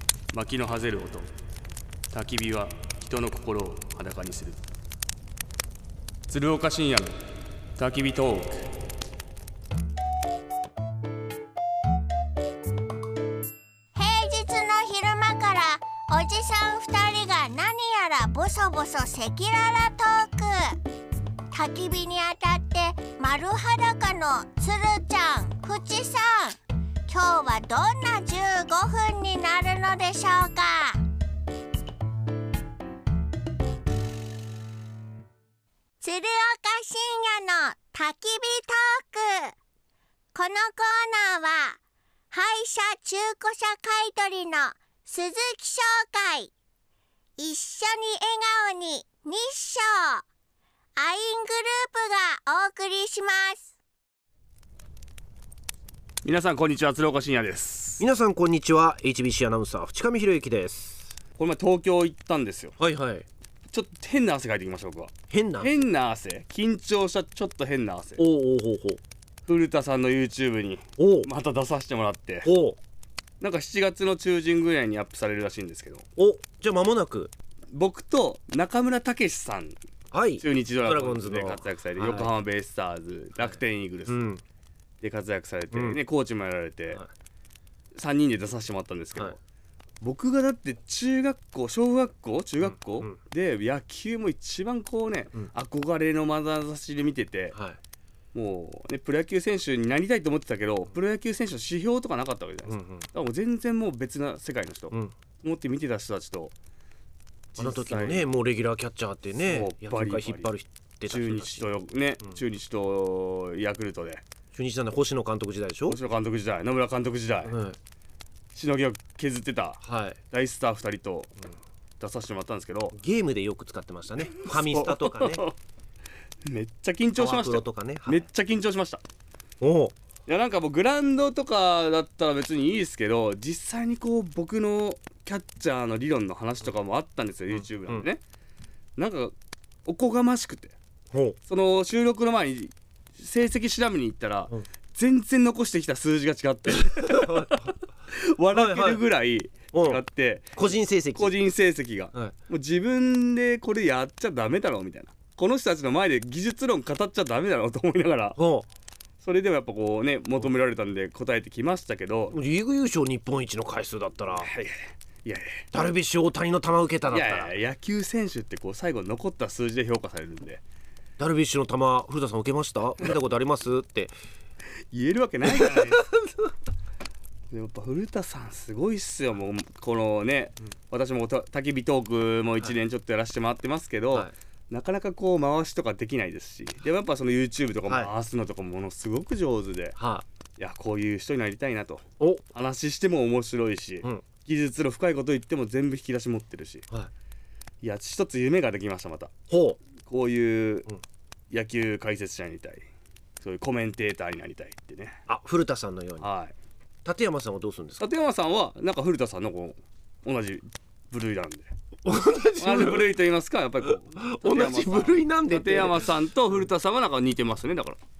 薪のはぜる音焚き火は人の心を裸にする鶴岡深夜の焚き火トーク平日の昼間からおじさん2人が何やらボソボソ赤裸々トーク焚き火に当たって丸裸のつるちゃんプチさん今日はどんな15分になるのでしょうか鶴岡深夜の焚き火トークこのコーナーは廃車中古車買取の鈴木商会一緒に笑顔に日照アイングループがお送りします皆さんこんにちは鶴岡深夜です皆さんこんにちは HBC アナウンサー淵上博之ですこの前東京行ったんですよはいはいちょっと変な汗かいてきました僕は変な変な汗緊張したちょっと変な汗おうおうほう古田さんの YouTube にほうおうまた出させてもらっておうなんか7月の中旬ぐらいにアップされるらしいんですけどおじゃあ間もなく僕と中村武さんはい中日ドラゴンズでドラゴンズの活躍されてはい横浜ベイスターズ楽天イーグルうスんで活躍されて、うんね、コーチもやられてはい3人で出させてもらったんですけど、はい僕がだって中学校小学校中学校、うんうんで野球も一番こうね、うん憧れの眼差しで見てて、はいもう、ね、プロ野球選手になりたいと思ってたけどプロ野球選手の指標とかなかったわけじゃうないですか。んだからもう全然もう別な世界の人、うんうん思って見てた人たちとあの時も実際ねもうレギュラーキャッチャーってねそう野バリバリ球界引っ張る人出た中人たち日とよね、うん中日とヤクルトで中日なんだ星野監督時代でしょ星野監督時代野村監督時代、はいしのぎを削ってたはい大スター2人と出させてもらったんですけど、ゲームでよく使って ましたねファミスタとかねめっちゃ緊張しまパワしプたロよとかねはいめっちゃ緊張しましたおいうやなんかもうグラウンドとかだったら別にいいですけど実際にこう僕のキャッチャーの理論の話とかもあったんですよ、ん YouTube なんでね、なんかおこがましくておうその収録の前に成績調べに行ったら、うん全然残してきた数字が違って 笑けるぐらい違おっうて、個人成績個人成績が、もはいう自分でこれやっちゃダメだろうみたいなこの人たちの前で技術論語っちゃダメだろうと思いながらおうそれでもやっぱこうね求められたんで答えてきましたけど、リーグ優勝日本一の回数だったらいやいやダルビッシュ大谷の球受けただいったらやいや野球選手ってこう最後残った数字で評価されるんでダルビッシュの球古田さん受けました見たことありますって言えるわけないじゃないですかでもやっぱ古田さんすごいっすよもうこのね、私もた焚き火トークも1年ちょっとやらせてもらってますけど、はなかなかこう回しとかできないですしでもやっぱその YouTube とかもはい回すのとかもものすごく上手で、い、はやこういう人になりたいなとお話しても面白いし、うん技術の深いこと言っても全部引き出し持ってるしはいや一つ夢ができましたまたいほこういううん野球解説者になりたいそういうコメンテーターになりたいってねあ古田さんのようにはい立山さんはどうするんですか立山さんはなんか古田さんのこう同じ部類なんで同同じ部 類と言いますかやっぱりこう同じ部類なんでって立山さんと古田さんはなんか似てますねだから